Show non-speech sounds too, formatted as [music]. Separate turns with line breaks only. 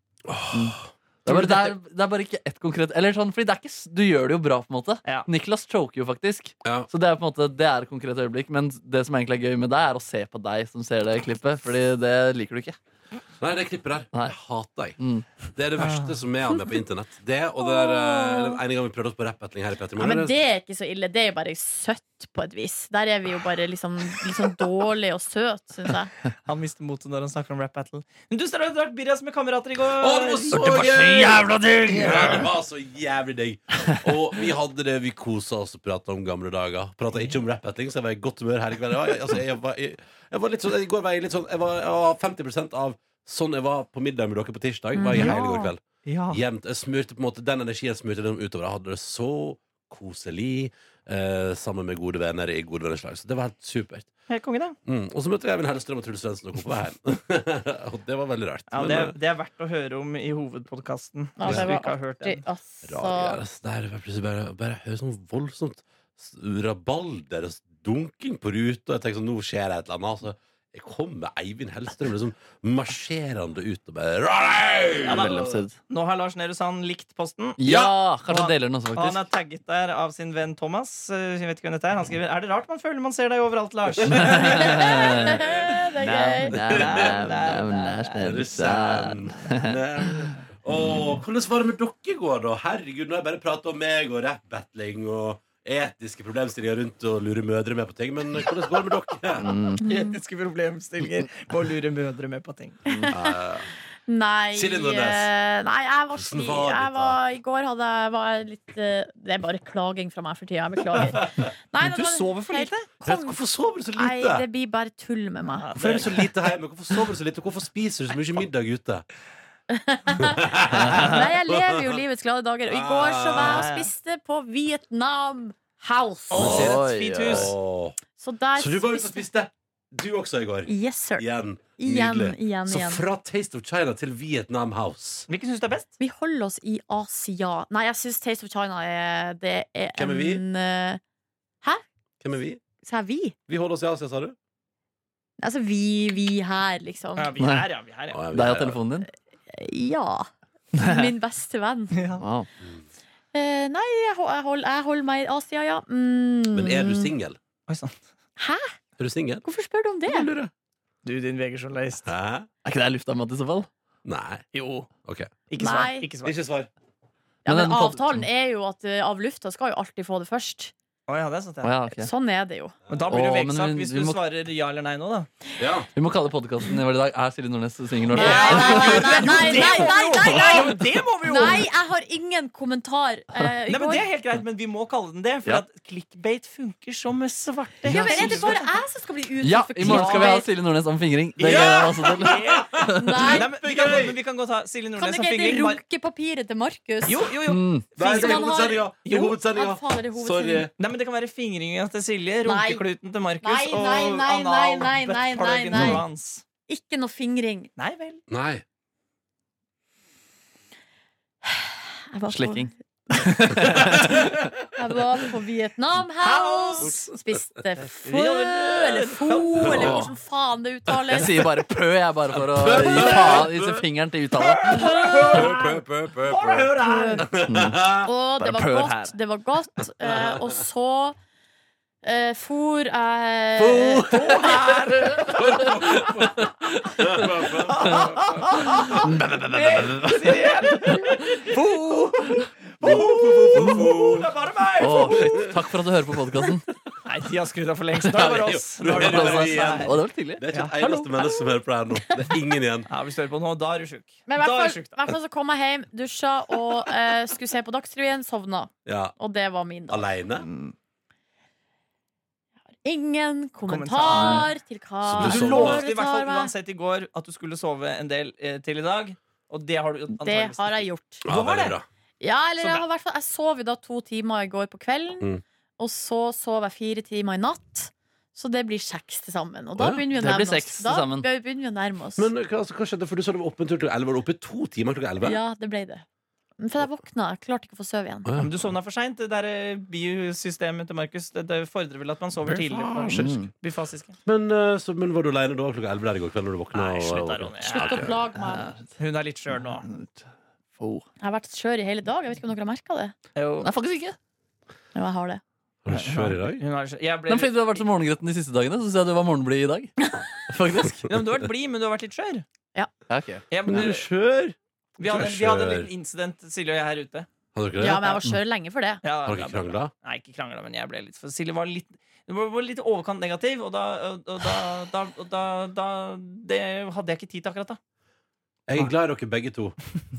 Det er, bare, det, er, det er bare ikke ett konkret Eller sånn, fordi det er ikke, s- Du gjør det jo bra, på en måte.
Ja.
Niklas choker jo faktisk.
Ja.
Så det er på en måte Det er et konkret øyeblikk. Men det som egentlig er gøy med deg, er å se på deg som ser det klippet. Fordi det liker du ikke.
Nei, det klippet der
Nei.
det hater jeg.
Mm.
Det er det verste som er med på internett. Det og det er eh, den ene gang vi prøvde oss på rappbattling her i Petter
Ja, men det er ikke så ille. Det er jo bare søtt på et vis. Der er vi jo bare liksom, liksom dårlig og søt, syns jeg.
Han mister motet når han snakker om rap battle. Men du, Stella, du har vært birras med kamerater i går.
sånn, Å, det var så gøy! Ja, det var så jævlig digg. Og vi hadde det, vi kosa oss og prata om gamle dager. Prata ikke om rappbattling, så jeg var i godt humør her i kveld. Jeg, var- altså, jeg, var, jeg, jeg var litt sånn, I går var jeg litt sånn Jeg var, jeg var 50 av sånn jeg var på middag med dere på tirsdag. Var jeg
Ja.
hele går kveld
Ja.
Jevnt. Jeg smurte på en måte Den energien smurte jeg utover. Jeg hadde det så koselig eh, sammen med gode venner i gode venners lag. Så det var helt supert.
Helt konge, det.
Mm. Og så møtte vi Even Hellstrøm og Truls Svendsen og kom på vei hjem. [laughs] og det var veldig rart.
Ja, det,
Men, eh,
det er verdt å høre om i hovedpodkasten.
Ja,
hvis
det
du
var
ikke har hørt
Det,
den.
altså. [laughs]
rare, ass. Der var plutselig bare, bare jeg hører sånn voldsomt s- rabalder og s- dunking på ruta. Jeg tenker sånn, nå skjer det et eller annet. Altså, jeg kommer Eivind Hellstrøm liksom marsjerende ut og bare
Ja, da.
Veldig absurd.
Nå har Lars Nehru Sand likt posten.
Ja! Kanskje
Og-
han deler den også,
Og han
faktisk.
er tagget der av sin venn Thomas. Eh, Jeg vet ikke hvem dette er. Han skriver Er det rart man føler man ser deg overalt, Lars?
det er gøy.
[laughs] Åh, hvordan var det med dere i går, da? Herregud, nå har jeg bare prata om meg og rap-battling og etiske problemstillinger rundt og lure mødre med på ting. Men hvordan går det med dere?
Etiske problemstillinger på å lure mødre med på ting.
Eh,
Nei,
Silje Nordnes.
eh, nei, jeg var
Hvordan
sli...
var det
Jeg
da?
var, I går hadde jeg var jeg litt eh, Det er bare klaging fra meg for tida. Jeg
[laughs]
beklager. Nei,
Men
det
du
var
sover for
helt
lite.
kong-
Hvorfor sover du så
Nei,
lite?
det blir bare tull med meg.
[laughs]
Ja,
Hvorfor er
det-
du så lite hjemme? Hvorfor sover du så lite? Hvorfor spiser du så mye middag ute?
Nei, jeg lever jo livets glade dager. Og i går så var jeg og spiste på Vietnam
Å,
House.
ser
Oi,
et fint hus.
Åh.
Så der
Så du var ute og spiste, du også, i går?
Yes, sir.
Igjen.
Igjen,
Nydelig.
igjen,
Så
igjen.
fra Taste of China til Vietnam House.
Hvilken syns du er best?
Vi holder oss i Asia. Nei, jeg syns Taste of China er Det er
Hvem er vi?
en eh,
Hvem er vi?
Sa jeg vi?
Vi holder oss i Asia, sa du?
Altså vi, vi her, liksom.
Ja, vi er, ja. Vi er, ja.
Å, ja, vi
Deg
er-
og telefonen din?
Ja. Min beste venn.
ja.
Wow.
Eh, nei, jeg, hol- jeg, hold, jeg holder meg i Asia, ja. Mm.
Men er du singel?
Oi sann.
Er du singel?
Hvorfor spør du om det?
Du, din VG-journalist.
Hæ?
Er ikke det lufta med i så fall?
Nei.
Jo.
Ok.
Ikke svar.
Nei.
Ikke svar.
Ikke svar.
Ja,
Men
men
den pod-
avtalen er jo at eh, av lufta skal jo alltid få det først.
Å, ja, det er sant,
Å
ja.
ja, ok.
Sånn er det jo.
Men da blir
Å,
du
men
veksak
vi-
hvis
vi
du
må-
svarer ja eller nei nå, da.
Ja.
Vi må kalle podkasten i dag Er Silje Nordnes singel?
Nei, nei, nei, nei, nei,
Jo, det må vi jo!
nei, nei, nei.
Jo, det må vi jo!
Nei, jeg har ingen kommentar. eh, i
Nei, men
går.
Det er helt greit, men vi må kalle den det. For
Ja.
at clickbait funker som svarte
ja, men er det bare jeg som skal bli utsatt
Ja,
for
i morgen skal vi ha
clickbait?
Silje Nordnes om fingring. Det gleder jeg meg også til.
Nei,
Nei,
men vi kan, godt- men vi kan godt ha Silje
Kan
Nordnes
det
som
ikke hete
fingring. bare-
runkepapiret til Markus?
Jo, jo, jo.
Mm.
Nei, det er
Som han har-
hovedsendinga! Det er
Jo,
hovedsendinga.
han faller i
Sorry.
hovedsendingen.
Nei, men Det kan være fingringa til Silje,
Nei.
runkekluten til
Nei,
Markus og
nei, nei, nei, nei, nei, nei,
analbuttpluggen
nei.
til Hans.
Ikke noe fingring.
Nei vel.
Nei.
Jeg var på-
Slikking.
Jeg var på Vietnam House.
[laughs]
Spiste fø eller fo eller hvordan faen det
Jeg
uttales.
sier bare pø, jeg, bare for å gi faen i fingeren til uttale.
Pø, pø, pø, pø, pø.
Og det var
Bare pøl
godt.
her.
Det var godt. Eh, og så eh, for eh, jeg
Det er bare meg!
Å, shit. Takk for at du hører på podkasten.
Nei, de har skrudd av for lengst. Da er det bare oss.
Ja, jo.
Da er det
Nå er det
bare
vi
oss
igjen.
her.
Å, det var tydelig.
Det er ikke
Ja,
et eneste menneske som hører på det her nå. Det er ingen igjen.
Ja, Hvis du hører på nå, da er du sjuk.
Men
Da
i
er
hvert
du
fall,
sjuk,
i
da.
hvert fall så kom jeg hjem, dusja og eh, skulle se på Dagsrevyen, sovna.
Ja.
Og det var min dag.
Aleine?
Ingen kommentar,
Kommentar.
til
Så
hva
du
Du
sov-
jeg
lovte i hvert
foretar
fall
meg.
uansett i går at du skulle sove en del eh, til i dag. Og det har du
Det
antageligvis ikke.
har jeg gjort.
Ja,
Hva var
veldig
det?
bra.
Ja, eller
Så
jeg,
bra.
har i hvert fall, jeg sov jo da to timer i går på kvelden,
Mm.
og så sov jeg fire timer i natt. Så det blir seks til sammen. Og da
Å ja,
begynner vi å
det blir
nærme oss.
seks til
Da
sammen.
begynner vi å nærme oss.
Men hva, altså, hva skjedde? For du sa det var oppe en tur klokka 11. Var du oppe i to timer klokka 11?
Ja, det ble det. Men For jeg våkna. Jeg klarte ikke å få sove igjen.
Men du sovna for seint. Det der eh, biosystemet til Markus Det, det fordrer vel at man sover tidligere. på-
Mm.
Bifasiske.
Men, eh, så, men var du aleine da klokka 11 der i går kveld når du våkna? og-
Nei, slutt da,
og-
Ronny.
Slutt å plage meg.
Hun er litt skjør nå.
Få.
Jeg har vært skjør i hele dag. Jeg vet ikke om dere har merka det.
Nei, faktisk ikke.
Jo, jeg har det.
Var du skjør i dag?
Hun er skjør. Jeg ble,
Nei, fordi du har vært så morgengretten de siste dagene, så ser jeg du var morgenblid i dag. Faktisk.
Ja, men du har vært blid, men du har vært litt skjør.
Ja, ok.
Ja, men
Men du er
du-
skjør!
vi, hadde, vi hadde en liten incident, Silje og jeg, her ute.
Har dere det?
Ja, men jeg var skjør lenge for det.
Ja,
Har
ja,
dere
bra,
ikke
bra.
krangla?
Nei, ikke krangla, men jeg ble litt for Silje var litt hun var var litt i overkant negativ, og da, og og da, da, og da, da Det hadde jeg ikke tid til akkurat da.
Jeg er glad i dere begge to.